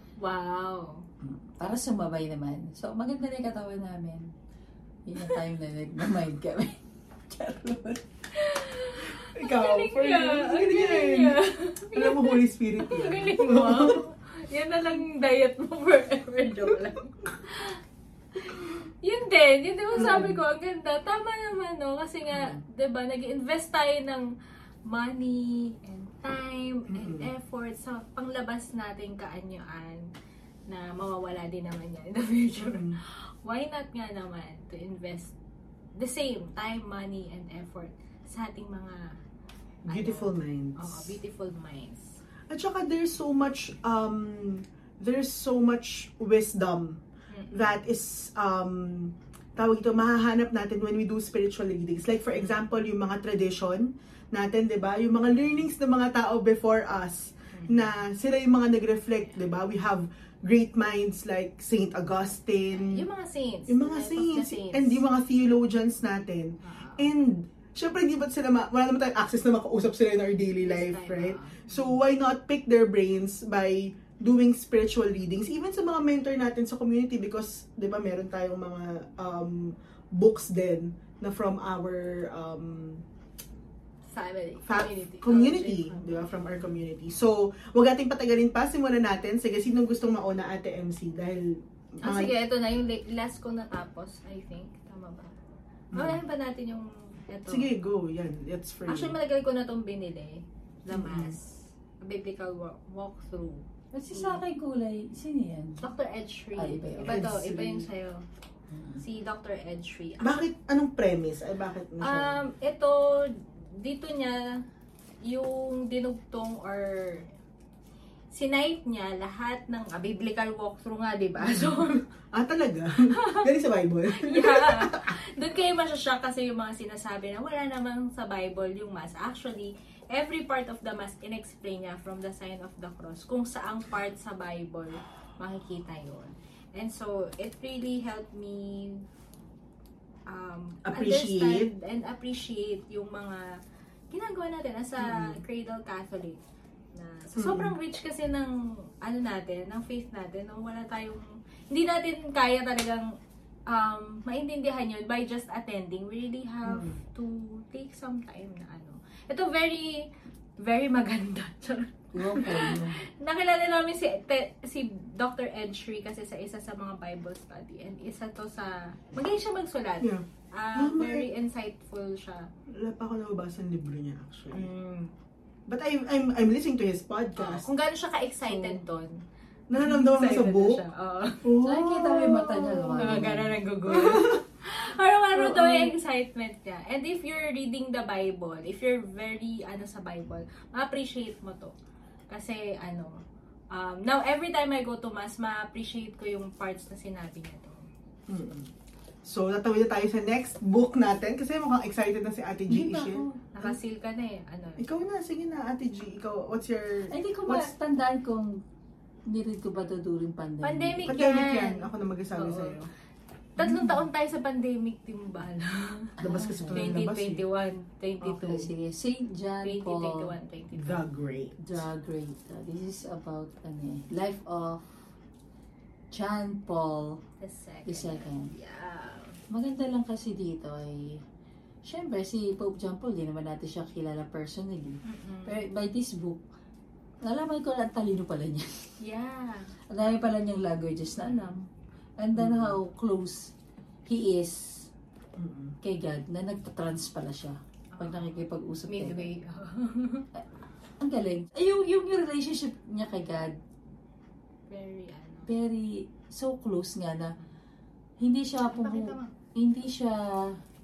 Wow. Para sumabay naman. So, maganda na yung katawan namin. Yun yung time na nag-mind kami. Charot. Ikaw, Galing for niya. you. Ang Ang galing galing yan. niya. Alam mo, Holy Spirit yan. Ang galing mo. Yan na lang diet mo forever. Joke lang. Yun din. Yun din ang sabi ko. Ang ganda. Tama naman, no? Kasi nga, di ba, nag-invest tayo ng money and time and Mm-mm. effort sa panglabas nating kaanyuan na mawawala din naman yan in the future. Why not nga naman to invest the same time, money, and effort sa ating mga Beautiful minds. Oh, beautiful minds. At saka there's so much um there's so much wisdom that is um tawag ito mahahanap natin when we do spiritual readings. Like for example, yung mga tradition natin, 'di ba? Yung mga learnings ng mga tao before us na sila yung mga nag-reflect, 'di ba? We have great minds like Saint Augustine, Yung mga saints. Mm. yung mga Life of the saints, and yung mga theologians natin. Ah. And, syempre, di ba sila, ma- wala naman tayong access na makausap sila in our daily Yes, life, tama. right? So, why not pick their brains by doing spiritual readings, even sa mga mentor natin sa community because, di ba, meron tayong mga um, books din na from our um, family, fa- community. community, Culture. di ba, from our community. So, wag ating patagalin pa, simulan natin. Sige, sinong gustong mauna, Ate MC? Dahil, Ah, mga- sige, ito na yung la- last ko natapos, I think. Tama ba? Maulahin ba natin yung ito? Hmm. sige, go, yan, it's free. Actually, matagal ko na itong binili. The Mm-hmm. Mass. A Biblical walk- walkthrough. Kasi sa akin kulay, sino yan? Dr. Ed Shree. Ah, iba yun. iba to, Ed iba yung Shree. sa'yo. Si Dr. Ed Shree. bakit, anong premise? Ay, bakit na siya? Um, ito, dito niya, yung dinugtong or sinight niya lahat ng ah, biblical walkthrough nga, di ba? So, Ah, talaga? Galing sa Bible? yeah. Doon kayo masyashock kasi yung mga sinasabi na wala namang sa Bible yung mass. Actually, every part of the mass inexplain niya from the sign of the cross kung saang part sa Bible makikita yon. And so, it really helped me um, Appreciate. understand and appreciate yung mga ginagawa natin as a cradle Catholic. Na, sa sobrang rich kasi ng ano natin, ng faith natin, na wala tayong, hindi natin kaya talagang um, maintindihan yun by just attending. We really have to take some time na ano. Ito very, very maganda. Charot. Iwan ko yun. Nakilala namin si, te- si Dr. Ed Shree kasi sa isa sa mga Bible study and isa to sa, magaling siya magsulat. Yeah. Ah, Mama, very insightful siya. Wala pa ako nababasa ng libro niya actually. But I'm, I'm, I'm listening to his podcast. Ah, Kung gaano siya ka-excited doon. Nanaramdaman mo sa Excited na book? siya, Oo. Oh. Nakikita mo yung mata niya, lumalim. Mga gano'n ang gugulo. Araw-araw daw Oo. yung excitement niya. And if you're reading the Bible, if you're very ano sa Bible, ma-appreciate mo to. Kasi ano, um, now every time I go to Mass, ma-appreciate ko yung parts na sinabi niya to. Mm-mm. Hmm. So, natawid na tayo sa next book natin kasi mukhang excited na si Ate G. Hindi ba ako? Ishil. Nakasil ka na eh. Ano, Ikaw na, sige na Ate G. Ikaw, what's your... Ay, Hindi ko what's- matandaan kung niread ko ba ito during pandemic. pandemic, Pandemic yan. yan. Ako na magsasabi Oo. sa'yo. Tatlong taon tayo sa pandemic, di mo ba alam? Labas kasi ito ng labas eh. 2021, 22, Okay, sige. St. John Paul 2021, 22. The Great. the Great. Uh, this is about ano, eh, life of John Paul The second. II. Yeah. Maganda lang kasi dito ay, syempre si Pope John Paul, di naman natin siya kilala personally. Pero by this book, nalaman ko na ang talino pala niya. Yeah. Ang dami pala niyang languages na alam. And then how close he is Mm-mm. kay God na nagtatrans pala siya pag Ah. nakikipag-usap kayo. Midway. Ang galing. Ay, Yung, yung, yung relationship niya kay God, Very ano. very so close nga na hindi siya pumu... Pakita mo. Hindi siya...